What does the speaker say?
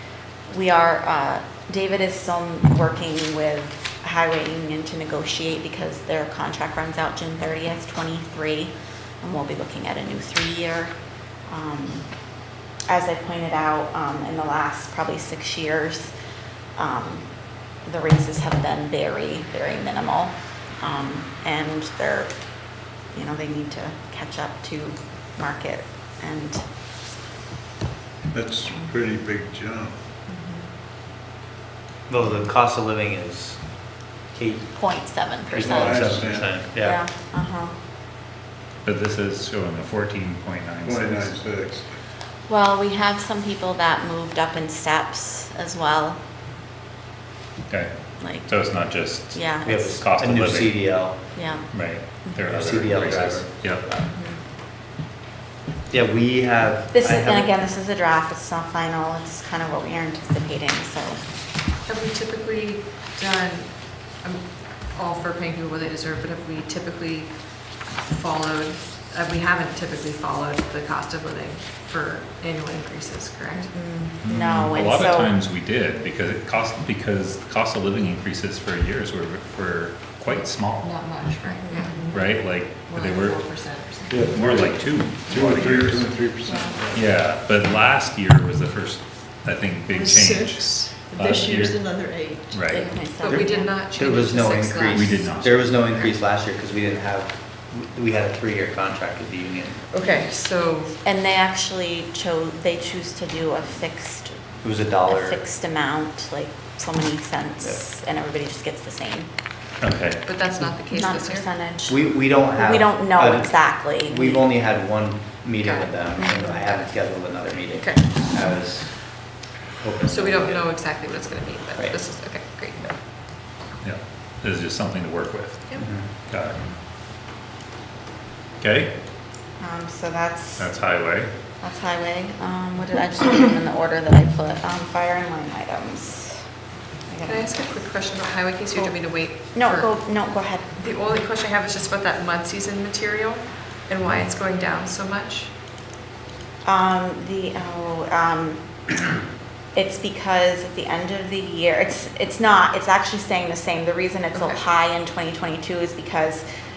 we are, uh, David is still working with Highway Union to negotiate because their contract runs out June thirtieth, twenty-three, and we'll be looking at a new three-year. Um, As I pointed out, um, in the last probably six years, um, the raises have been very, very minimal. Um, and they're, you know, they need to catch up to market and That's a pretty big jump. Well, the cost of living is eight, point seven Right. percent. 7%. Yeah. Uh-huh. But this is showing a fourteen point nine Point nine six. six. Well, we have some people that moved up in steps as well, Okay, like, so it's not just, yeah, We have it's, Cost a of new living. CDL. yeah. right, there are Your other CDL races. driver. Yep, Yeah, we have. This is, I and haven't- again, this is a draft, it's not final, it's kind of what we are anticipating, so. Have we typically done, I'm all for paying people what they deserve, but have we typically followed, uh, we haven't typically followed the cost of living for annual increases, correct? No, a Oh, and lot of so- times we did, because it cost, because the cost of living increases for years were, were quite small, Not much, right? Yeah. right? Like, More they like were Four percent or something. Yeah, more like two, Two or two three, years. two or three percent. Yeah, but last year was the first, I think, big change. Six. Last This year's year. another eight. Right, Okay, so- But we did There not change it to was no six increase. last. We did not. There was no increase last year because we didn't have, we- we had a three-year contract with the union. Okay, so, And they actually chose, they choose to do a fixed, It was a a dollar. fixed amount, like so many cents, and everybody just gets the same. okay. but that's not the case Not a this year? percentage. We, we don't have. We don't know a- exactly. We've only had one meeting Got with it. them, and I haven't scheduled another meeting. Okay. I was hoping. So we don't know exactly what it's gonna be, but Right. this is, okay, great. Yeah, this is just something to work with. Yep. Mhm. Got it. Okay, Um, so that's, that's highway. that's highway. Um, what did, I just put them in the order that I put, um, fire and line items. I Can gotta- I ask a quick question about highway case? You don't mean to wait? No, for- go, no, go ahead. The only question I have is just about that mud season material and why it's going down so much. Um, the, oh, um, it's because at the end of the year, it's, it's not, it's actually staying the same. The reason it's so Okay. high in 2022 is because